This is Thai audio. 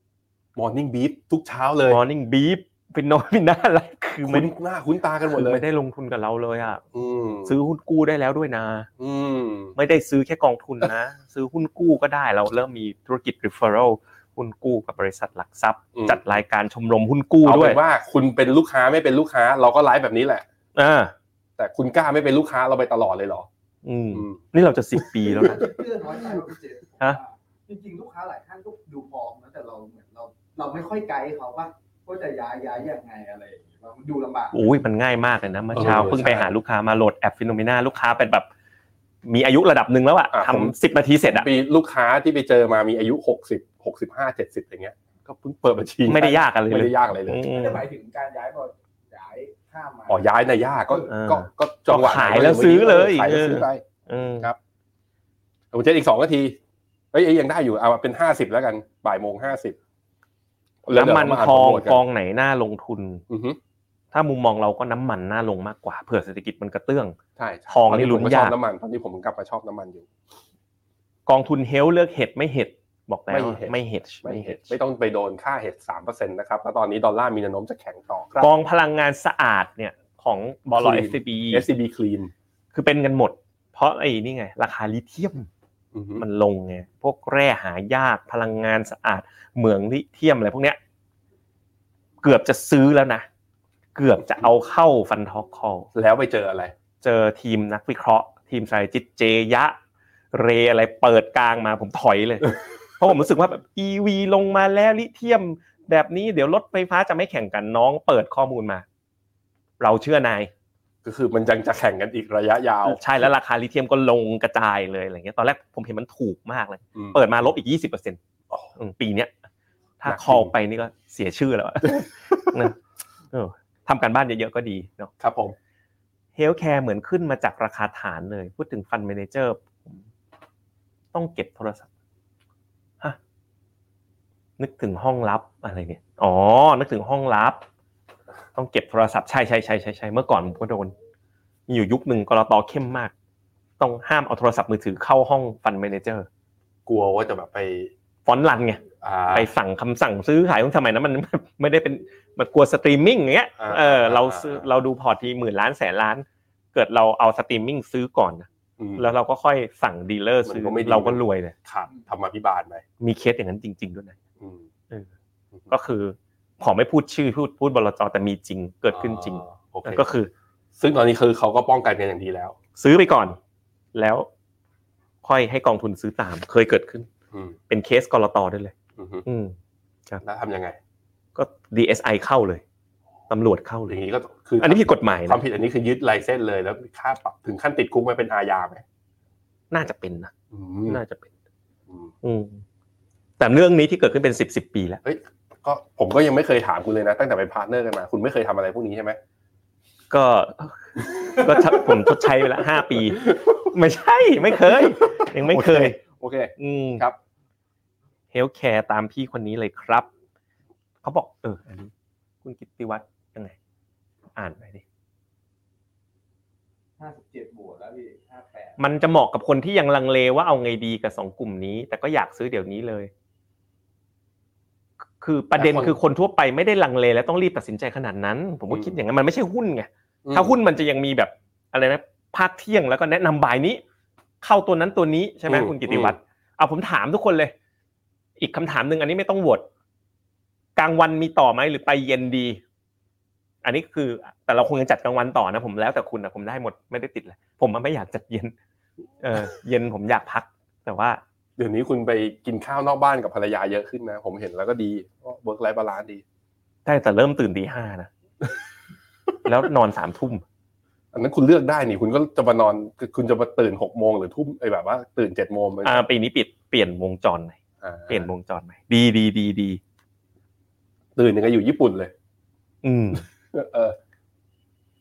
มอร์นิ่งบีฟทุกเช้าเลย Morning Beef เป็นโนมิน่าอะไรคือไม่ คุ้นหน้าคุ้นตากันหมด คือ เลย ไม่ได้ลงทุนกับเราเลยอะ อืม ซื้อหุ้นกู้ได้แล้วด้วยนะ อืม ไม่ได้ซื้อแค่กองทุนนะ ซื้อหุ้นกู้ก็ได้เราเริ่มมีธุรกิจ referral หุ้นกู้กับบริษัทหลักทรัพย์ จัดรายการชมรมหุ้นกู้ เอา ด้ว เป็ ย นว่าคุณเป็นลูกค้าไม่เป็นลูกค้า เราก็ไลฟ์แบบนี้แหละ อ่า แต่คุณกล้าไม่เป็นลูกค้าเราไปตลอดเลยเหรอ อืม อืม นี่เราจะสิบปีแล้วนะ เรื่องน้อยใจว่าคุณเจมส์ ฮะ จริงๆ ลูกค้าหลายท่านก็ดูพร้อมนะแต่เราเหมือนเราเราไม่ค่อยไกด์เขาว่าว่าจะย้ายย้ายยังไงอะไรอย่างเงี้ยเราดูลำบาก โอ้ยมันง่ายมากเลยนะเมื่อเช้าเพิ่งไปหาลูกค้ามาโหลดแอปฟิโนเมนาลูกค้าเป็นแบบ มีอายุระดับหนึ่งแล้วอะ ะผม ทำสิบนาทีเสร็จอะ ปีลูกค้าที่ไปเจอมามีอายุหกสิบหกสิบห้าเจ็ดสิบอย่างเงี้ย ก็เพิ่งเปิดบัญชี ไม่ได้ยากอะไร ไม่ เลย ได้ยากอะไรเลย อื ไม่ ม ได้หมายถึงการย้ายบ่ย้ายข้ามมา อ๋อย้ายนะยากก็ เออ ก็ก็จังหวะ ขายแล้วซื้อเลย ขายแล้วซื้อ เออ ไป อืม ครับ ผมเจออีกสองนาทีเอ้ยเอ้ยยังได้อยู่เอาเป็นห้าสิบแล้วกันบ่ายโมงห้าสิบ น้ำมันทองกอง งไหนน่าลงทุน ถ้ามุมมองเราก็น้ำมันน่าลงมากกว่าเผื่อเศรษฐกิจมันกระเตื้อง ใช่ ทองนี่ ต ลุ้น ผมชอบ ยาก น้ำมันตอนนี้ผมกลับมาชอบน้ำมันอยู่ กองทุนเฮลเลือกเห็ดไม่เห็ดบอกแล้ว ไม่เห็ด ไม่เห็ด ไม่ ไม่ เห็ เห็ น ด ไม่ต้องไปโดนค่าเห็ดสามเปอร์เซ็นต์นะครับแล้วตอนนี้ดอลลาร์มีแนวโน้มจะแข็งต่อครับ กองพลังงานสะอาดเนี่ยของบล Clean SCB SCB clean คือเป็นกันหมด เพราะไอ้นี่ไง ราคาลิเทียม อือฮึ มันลงไง พวกแร่หายาก พลังงานสะอาด เหมืองลิเทียมอะไรพวกเนี้ย เกือบจะซื้อแล้วนะ เกือบจะเอาเข้าฟันทอกคอล แล้วไปเจออะไร เจอทีมนักวิเคราะห์ ทีมสายจิตเจยะ เรอะไรเปิดกลางมาผมถอยเลย เพราะผมรู้สึกว่าแบบ EV ลงมาแล้วลิเทียม แบบนี้เดี๋ยวรถไฟฟ้าจะไม่แข่งกันน้องเปิดข้อมูลมา เราเชื่อนาย ก็คือมันยังจะแข่งกันอีกระยะยาว ใช่แล้วราคาลิเทียมก็ลงกระจายเลยอะไรเงี้ยตอนแรกผมเห็นมันถูกมากเลย อืม เปิดมาลบอีกยี่สิบเปอร์เซ็นต์ปีเนี้ย ถ้า หนักจริง คอลไปนี่ก็เสียชื่อ แล้วอะ นะเออทำการบ้านเยอะๆก็ดีเนาะ ครับผม เฮลท์แคร์เหมือนขึ้นมาจากราคาฐานเลย พูดถึงฟันเมนเจอร์ต้องเก็บโทรศัพท์ฮะนึกถึงห้องลับอะไรเนี่ยอ๋อ นึกถึงห้องลับ ต้องเก็บโทรศัพท์ใช่ใช่ใช่ใช่ใช่เมื่อก่อนผมก็โดน มีอยู่ยุคหนึ่งกรตเข้มมาก ต้องห้ามเอาโทรศัพท์มือถือเข้าห้องฟันเมนเจอร์ กลัวว่าจะแบบไป ฟอนต์รันไง อ่า ไปสั่งคำสั่งซื้อขายของสมัยนั้นมัน ไม่ได้เป็นมันกลัวสตรีมมิ่งอย่างเงี้ย อ่า เออเรา อ่า ซื้อ อ่า เราดูพอร์ตทีหมื่นล้านแสนล้าน เกิดเราเอาสตรีมมิ่งซื้อก่อนนะ อืม แล้วเราก็ค่อยสั่งดีลเลอร์ มัน ซื้อ ก็ไม่ดี เราก็รวยเลย ขาดธรรมาภิบาลไป มีเคสอย่างนั้นจริง ๆ ด้วยนะ อืม ก็คือขอไม่พูดชื่อพูดพูดบลจแต่มีจริงเกิดขึ้นจริง อ่าโอเค ก็คือ ซึ่งตอนนี้คือเขาก็ป้องกันกันอย่างดีแล้ว ซื้อไปก่อน แล้วค่อยให้กองทุนซื้อตาม เคยเกิดขึ้น อืม เป็นเคสกรตด้วยเลย อือฮึ อืม แล้วทำยังไง ก็ DSI เข้าเลยตำรวจเข้าเล อย ย่างนี้ก็คือ อั อั นนี้ผิดกฎหมาย ควา นะ มผิดอันนี้คือยึดไลเซนส์เลยแล้วค่าปรับถึงขั้นติดคุกไหมเป็นอาญาไหม น่าจะเป็นนะ อืม น่าจะเป็น อืม อืมแต่เรื่องนี้ที่เกิดขึ้นเป็นสิบสิบปีแล้ว ก็ผมก็ยังไม่เคยถามคุณเลยนะ ตั้งแต่เป็นพาร์ทเนอร์กันมา คุณไม่เคยทำอะไรพวกนี้ใช่ไหม ก็ ก็ ชดผมชดใช้ไปละห้าปี ไม่ใช่ไม่เคย ยังไม่เคย โอเค อืม ครับ เฮลท์แคร์ตามพี่คนนี้เลยครับ เขาบอก เออ อันนี้ คุณกิตติวัตรยังไง อ่านไปดิ ห้าสิบเจ็ดบวกแล้วพี่ห้าแปด มันจะเหมาะกับคนที่ยังลังเลว่าเอาไงดีกับสองกลุ่มนี้ แต่ก็อยากซื้อเดี๋ยวนี้เลย คือประเด็น แต่คน คือคนทั่วไปไม่ได้ลังเลและต้องรีบตัดสินใจขนาดนั้น ผมก็คิดอย่างนั้นมันไม่ใช่หุ้นไง อืม ถ้าหุ้นมันจะยังมีแบบอะไรนะภาคเที่ยงแล้วก็แนะนำบ่ายนี้ เข้าตัวนั้นตัวนี้ใช่ไหมคุณกิติวัตรเอาผมถามทุกคนเลย อีกคำถามหนึ่งอันนี้ไม่ต้องโหวตกลางวันมีต่อไหมหรือไปเย็นดี อันนี้คือ แต่เราคงยังจัดกลางวันต่อนะผมแล้วแต่คุณนะผมได้หมดไม่ได้ติดเลยผมมันไม่อยากจัดเย็น เออเย็นผมอยากพัก แต่ว่า เดี๋ยวนี้คุณไปกินข้าวนอกบ้านกับภรรยาเยอะขึ้นนะ ผมเห็นแล้วก็ดีเวิร์กไลฟ์บาลานซ์ดี ใช่แต่เริ่มตื่นตีห้านะ แล้วนอนสามทุ่ม อันนั้นคุณเลือกได้นี่คุณก็จะมานอนคุณจะมาตื่นหกโมงหรือทุ่มไอ้แบบว่า ตื่นเจ็ดโมงมัน อ่าปีนี้ปิดเปลี่ยนวงจรใหม่ อ่า เปลี่ยนวงจรใหม่ดีดีดีดี ตื่นยังไงอยู่ญี่ปุ่นเลย อืม เออ